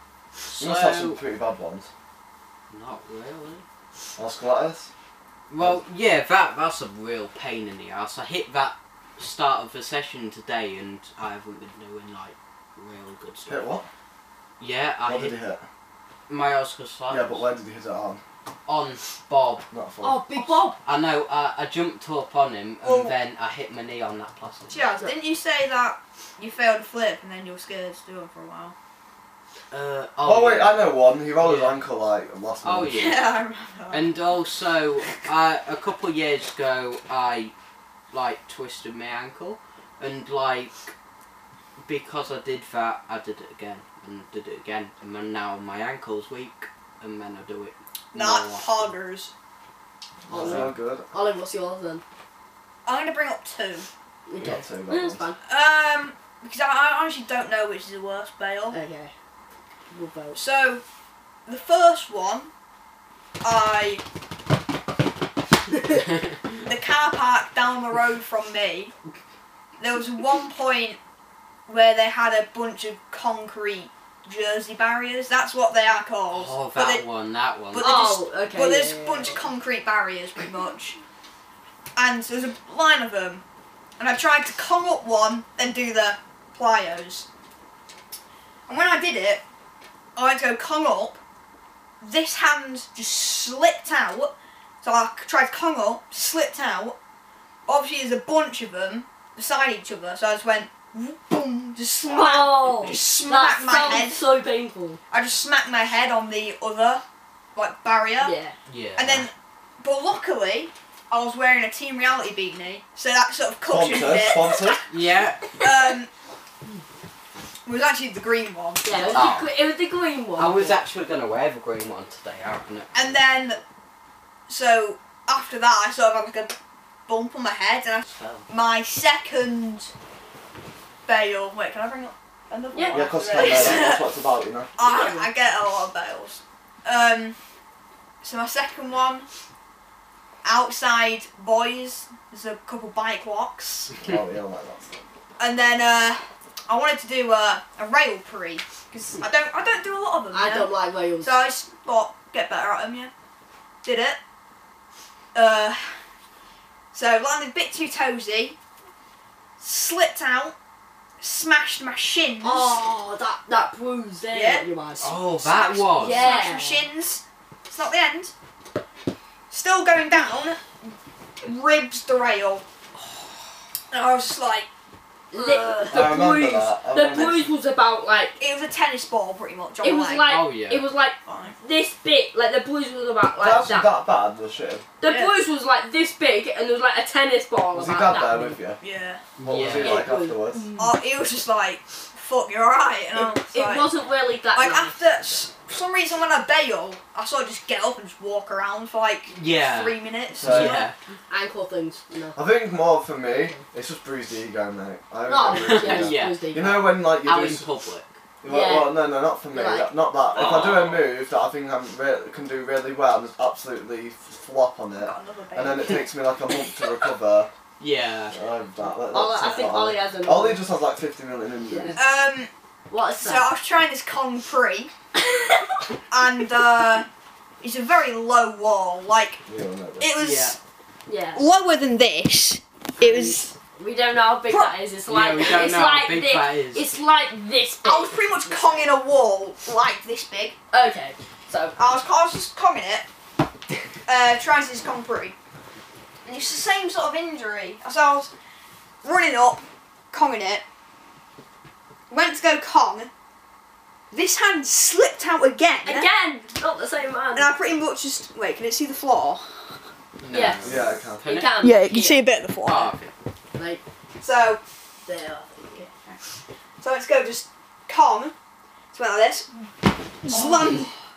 You must have so, some pretty bad ones. not really. Osculatus. Well, yeah, that that's a real pain in the ass. I hit that start of the session today, and I haven't been doing like real good stuff. Hit what? Yeah, I what hit, did you hit? my Oscar slide Yeah, but where did you hit it on? on Bob. Not for. Oh, big Bob. I know. I, I jumped up on him, and Oh. then I hit my knee on that plastic. Jazz, didn't you say that you failed a flip and then you were scared to do it for a while? Uh, oh, Oh, wait, yeah. I know one. He rolled his Yeah. ankle like last Oh, month. Yeah. Yeah, I remember. And also, I, a couple of years ago, I like twisted my ankle, and like because I did that, I did it again and did it again, and then now my ankle's weak, and then I do it. Not more often. hoggers. Oh, That's Yeah. not good. Ollie, what's yours then? I'm gonna bring up two. We got two Yeah, it's that fine. Um, because I, I honestly don't know which is the worst bail. Okay. We'll vote. So, the first one, I the car park down the road from me, there was one point where they had a bunch of concrete jersey barriers. That's what they are called. oh, but that they, one, that one. but they just- Oh, okay. but yeah, there's yeah, a yeah. bunch of concrete barriers, pretty much. And there's a line of them. And I tried to come up one, then do the plyos. And when I did it, I went to go Kong up. This hand just slipped out. So I c- tried to Kong up, slipped out. Obviously, there's a bunch of them beside each other. So I just went, boom, just smacked, Oh, just smacked that my sounds head. so painful. I just smacked my head on the other, like, barrier. Yeah. yeah. And then, but luckily, I was wearing a Team Reality beanie, so that sort of cushioned Sponsored, it. sponsored. yeah. Um, it was actually the green one. Yeah, it was, Oh. the, gre- it was the green one. I was actually gonna wear the green one today, aren't I? And then, so after that, I sort of had like a bump on my head, and So. I, my second bail. Wait, can I bring up another Yeah. one? Yeah, because after this? that's what it's about, you know. I, I get a lot of bails. Um, so my second one, outside boys, there's a couple bike walks. Oh, yeah, like that. and then uh, I wanted to do uh, a rail pre because I don't I don't do a lot of them. I yeah. don't like Wales. So I just thought get better at them. Yeah, did it. Uh, so landed a bit too toesy, slipped out, smashed my shins. oh, that that bruise there. Yeah. that You had. Oh, that Smashed- was. Yeah. Smashed my shins. It's not the end. Still going down. Ribs the rail. And I was just like, Li- Ugh. the I remember bruise. that, I The remember bruise was about like it was a tennis ball pretty much. On it my was leg. like Oh, yeah. it was like Fine. this big. Like the bruise was about like That's that. that bad, the shit. The Yeah. bruise was like this big, and there was like a tennis ball Was your about dad that. there big. with you? Yeah. What was he Yeah. like It was- afterwards? Oh, he was just like, fuck, you're alright. And I It, was it like, wasn't really that. like nice. after, s- for some reason when I bail, I sort of just get up and just walk around for like Yeah. three minutes. So- or something. yeah. ankle things. No. I think more for me, it's just bruised ego, mate. I No, always get yeah, bruised ego. Yeah. Bruised You ego. know when like you Out do in s- public. Well, Yeah. well, no, no, not for me. Right. that- Not that. If I do Oh. a move that I think I'm re- can do really well, and just absolutely f- flop on it, Got another bail. and then it takes me like a month to recover. Yeah. Oh, that, that, Ollie, I that's think not Ollie Ollie. has an. Ollie just has like 50 million injuries. Yeah. um, What is so I that? was trying this Kong Pre, and uh, it's a very low wall. Like You all know this. it was Yeah. yeah. lower than this. It was We don't know how big Pro- that is. It's like yeah, we don't it's know like how big this. that is. It's like this. Big. I was pretty much conging a wall like this big. Okay, so I was, I was just conging it, uh, trying to just come pretty. And it's the same sort of injury. So I was running up, conging it, went to go cong. This hand slipped out again. again, not the same man. And I pretty much just wait. Can it see the floor? No. Yes. Yeah, I can. Can you it? can. Yeah. a bit of the floor. Oh, Like, So, there. so let's go just con. So went like this, slammed, and